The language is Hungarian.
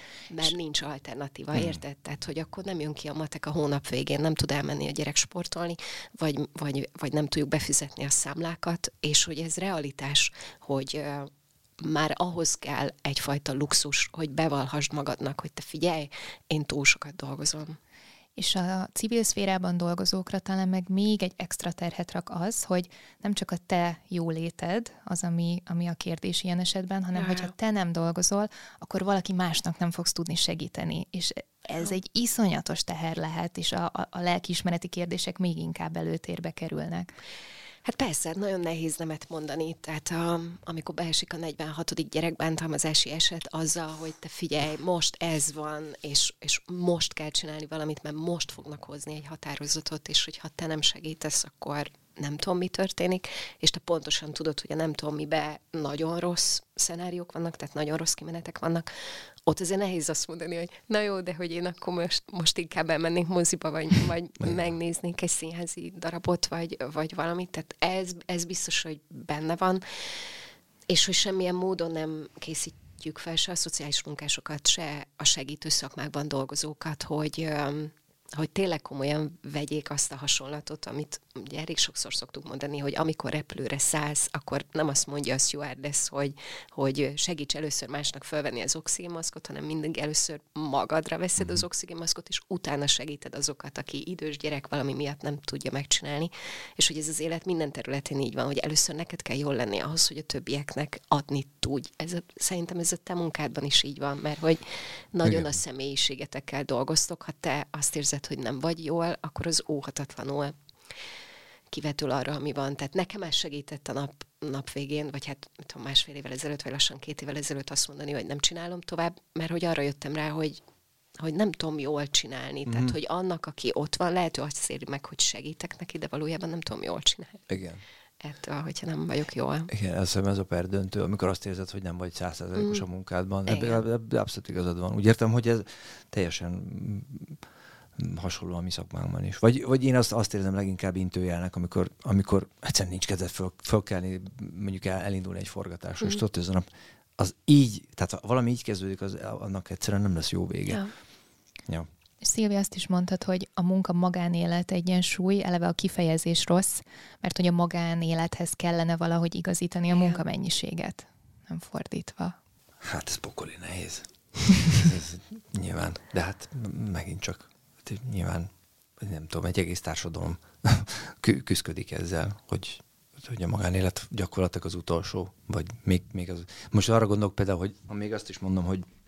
Mert nincs alternatíva, hmm. érted? Tehát, hogy akkor nem jön ki a matek a hónap végén, nem tud elmenni a gyerek sportolni, vagy, vagy, vagy nem tudjuk befizetni a számlákat, és hogy ez realitás, hogy már ahhoz kell egyfajta luxus, hogy bevallhassd magadnak, hogy te figyelj, én túl sokat dolgozom. És a civil szférában dolgozókra talán meg még egy extra terhet rak az, hogy nem csak a te jóléted az, ami, ami a kérdés ilyen esetben, hanem Jaj. hogyha te nem dolgozol, akkor valaki másnak nem fogsz tudni segíteni. És ez egy iszonyatos teher lehet, és a, a, a lelkiismereti kérdések még inkább előtérbe kerülnek. Hát persze, nagyon nehéz nemet mondani. Tehát a, amikor beesik a 46. gyerekbántalmazási eset azzal, hogy te figyelj, most ez van, és, és most kell csinálni valamit, mert most fognak hozni egy határozatot, és hogyha te nem segítesz, akkor nem tudom, mi történik, és te pontosan tudod, hogy a nem tudom, mibe nagyon rossz szenáriók vannak, tehát nagyon rossz kimenetek vannak, ott azért nehéz azt mondani, hogy na jó, de hogy én akkor most, most inkább elmennék moziba, vagy, vagy megnéznék egy színházi darabot, vagy, vagy valamit. Tehát ez, ez biztos, hogy benne van, és hogy semmilyen módon nem készítjük fel se a szociális munkásokat, se a segítő szakmákban dolgozókat, hogy hogy tényleg komolyan vegyék azt a hasonlatot, amit ugye elég sokszor szoktuk mondani, hogy amikor repülőre szállsz, akkor nem azt mondja a stewardess, hogy, hogy segíts először másnak felvenni az oxigénmaszkot, hanem mindig először magadra veszed az mhm. oxigénmaszkot, és utána segíted azokat, aki idős gyerek valami miatt nem tudja megcsinálni. És hogy ez az élet minden területén így van, hogy először neked kell jól lenni ahhoz, hogy a többieknek adni tudj. Ez a, szerintem ez a te munkádban is így van, mert hogy nagyon Igen. a személyiségetekkel dolgoztok, ha te azt érzed, érzed, hogy nem vagy jól, akkor az óhatatlanul kivetül arra, ami van. Tehát nekem ez segített a nap, nap végén, vagy hát tudom, másfél évvel ezelőtt, vagy lassan két évvel ezelőtt azt mondani, hogy nem csinálom tovább, mert hogy arra jöttem rá, hogy hogy nem tudom jól csinálni. Mm-hmm. Tehát, hogy annak, aki ott van, lehet, hogy azt éri meg, hogy segítek neki, de valójában nem tudom jól csinálni. Igen. Ettől, hogyha nem vagyok jól. Igen, ez, ez a perdöntő, amikor azt érzed, hogy nem vagy százszerzalékos mm. a munkádban. Ebben ebbe abszolút igazad van. Úgy értem, hogy ez teljesen hasonló a mi szakmánkban is. Vagy, vagy én azt, azt érzem leginkább intőjelnek, amikor, amikor egyszerűen nincs kedved föl, fölkelni, mondjuk el, elindulni egy forgatásra, mm. és tudod, ez a nap, az így, tehát ha valami így kezdődik, az, annak egyszerűen nem lesz jó vége. Ja. ja. Szilvi azt is mondtad, hogy a munka magánélet egyensúly, eleve a kifejezés rossz, mert hogy a magánélethez kellene valahogy igazítani a munkamennyiséget, nem fordítva. Hát ez pokoli nehéz. ez, nyilván, de hát megint csak hát nyilván nem tudom, egy egész társadalom küzdik ezzel, hogy, hogy a magánélet gyakorlatilag az utolsó, vagy még, még az... Most arra gondolok például, hogy még azt is mondom, hogy